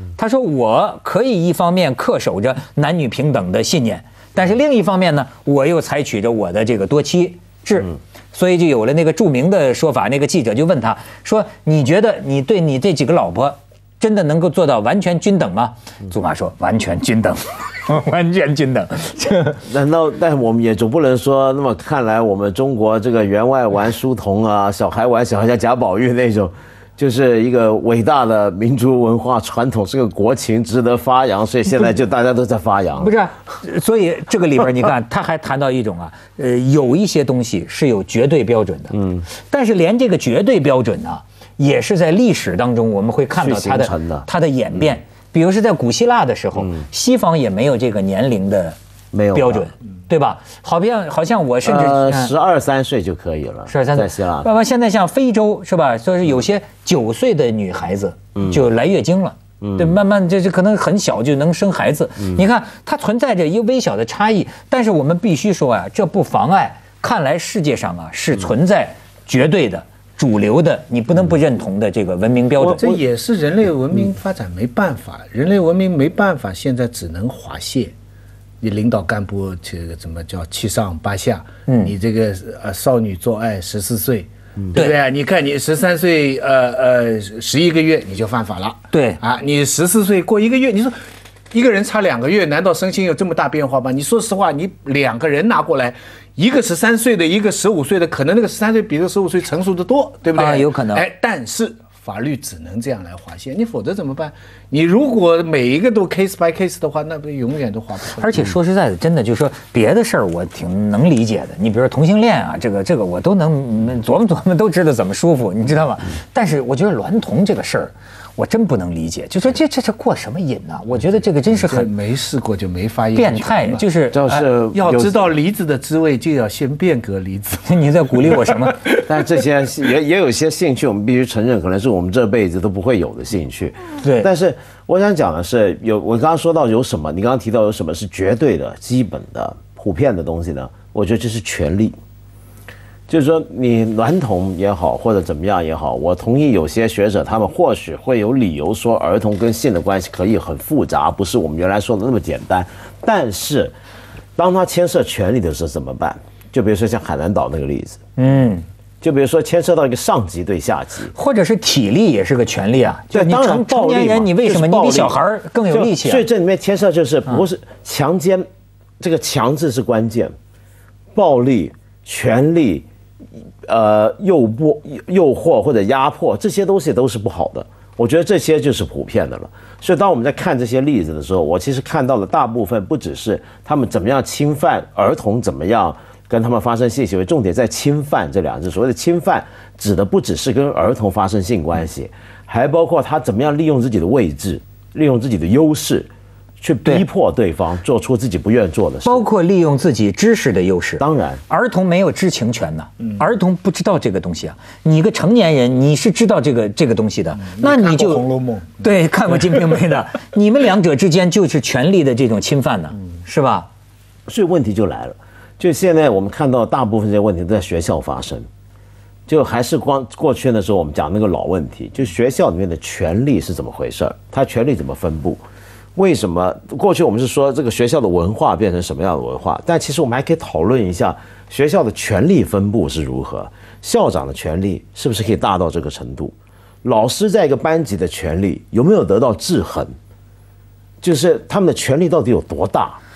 他说：“我可以一方面恪守着男女平等的信念，但是另一方面呢，我又采取着我的这个多妻制，所以就有了那个著名的说法。那个记者就问他说：‘你觉得你对你这几个老婆真的能够做到完全均等吗？’祖玛说：‘完全均等，完全均等。’难道？但我们也总不能说，那么看来我们中国这个员外玩书童啊，小孩玩小孩，像贾宝玉那种。”就是一个伟大的民族文化传统，是个国情，值得发扬，所以现在就大家都在发扬。不是，所以这个里边你看，他还谈到一种啊，呃，有一些东西是有绝对标准的，嗯，但是连这个绝对标准呢，也是在历史当中我们会看到它的它的演变。比如是在古希腊的时候，西方也没有这个年龄的没有标准。对吧？好像好像我甚至十二三岁就可以了。十二三岁在希腊。爸爸现在像非洲是吧？说是有些九岁的女孩子就来月经了，对，慢慢这这可能很小就能生孩子。你看它存在着一个微小的差异，但是我们必须说啊，这不妨碍。看来世界上啊是存在绝对的主流的，你不能不认同的这个文明标准。这也是人类文明发展没办法，人类文明没办法，现在只能滑线。你领导干部这个怎么叫七上八下？嗯，你这个呃少女做爱十四岁，对不对？你看你十三岁，呃呃，十一个月你就犯法了。对啊，你十四岁过一个月，你说一个人差两个月，难道身心有这么大变化吗？你说实话，你两个人拿过来，一个十三岁的，一个十五岁的，可能那个十三岁比这个十五岁成熟的多，对不对？啊有可能哎，但是。法律只能这样来划线，你否则怎么办？你如果每一个都 case by case 的话，那不永远都划不出来。而且说实在的，真的就是说别的事儿我挺能理解的。你比如说同性恋啊，这个这个我都能琢磨琢磨，都知道怎么舒服，你知道吗？但是我觉得娈童这个事儿，我真不能理解。就说这这这过什么瘾呢？我觉得这个真是很没试过就没发言变态，嘛就是就是要知道梨子的滋味，就要先变革梨子。你在鼓励我什么？但这些也也有些兴趣，我们必须承认，可能是我们这辈子都不会有的兴趣。对但是我想讲的是，有我刚刚说到有什么，你刚刚提到有什么是绝对的、基本的、普遍的东西呢？我觉得这是权利。就是说，你娈童也好，或者怎么样也好，我同意有些学者他们或许会有理由说，儿童跟性的关系可以很复杂，不是我们原来说的那么简单。但是，当他牵涉权利的时候怎么办？就比如说像海南岛那个例子，嗯，就比如说牵涉到一个上级对下级，或者是体力也是个权利啊。就当然成年人，你为什么你比小孩儿更有力气啊所以？这里面牵涉就是不是强奸，这个强制是关键，暴力、权力、呃诱迫、诱惑或者压迫这些东西都是不好的。我觉得这些就是普遍的了。所以当我们在看这些例子的时候，我其实看到的大部分不只是他们怎么样侵犯儿童，怎么样跟他们发生性行为，重点在“侵犯”这两字。所谓的侵犯，指的不只是跟儿童发生性关系，还包括他怎么样利用自己的位置，利用自己的优势，去逼迫对方做出自己不愿做的事。包括利用自己知识的优势。当然，儿童没有知情权呐，儿童不知道这个东西啊。你个成年人，你是知道这个这个东西的，那你就红楼梦对，看过《金瓶梅》的，你们两者之间就是权力的这种侵犯呢，是吧？所以问题就来了，就现在我们看到大部分这些问题都在学校发生，就还是光过去的时候我们讲那个老问题，就学校里面的权力是怎么回事儿，它权力怎么分布？为什么过去我们是说这个学校的文化变成什么样的文化？但其实我们还可以讨论一下学校的权力分布是如何，校长的权力是不是可以大到这个程度？老师在一个班级的权力有没有得到制衡？就是他们的权力到底有多大？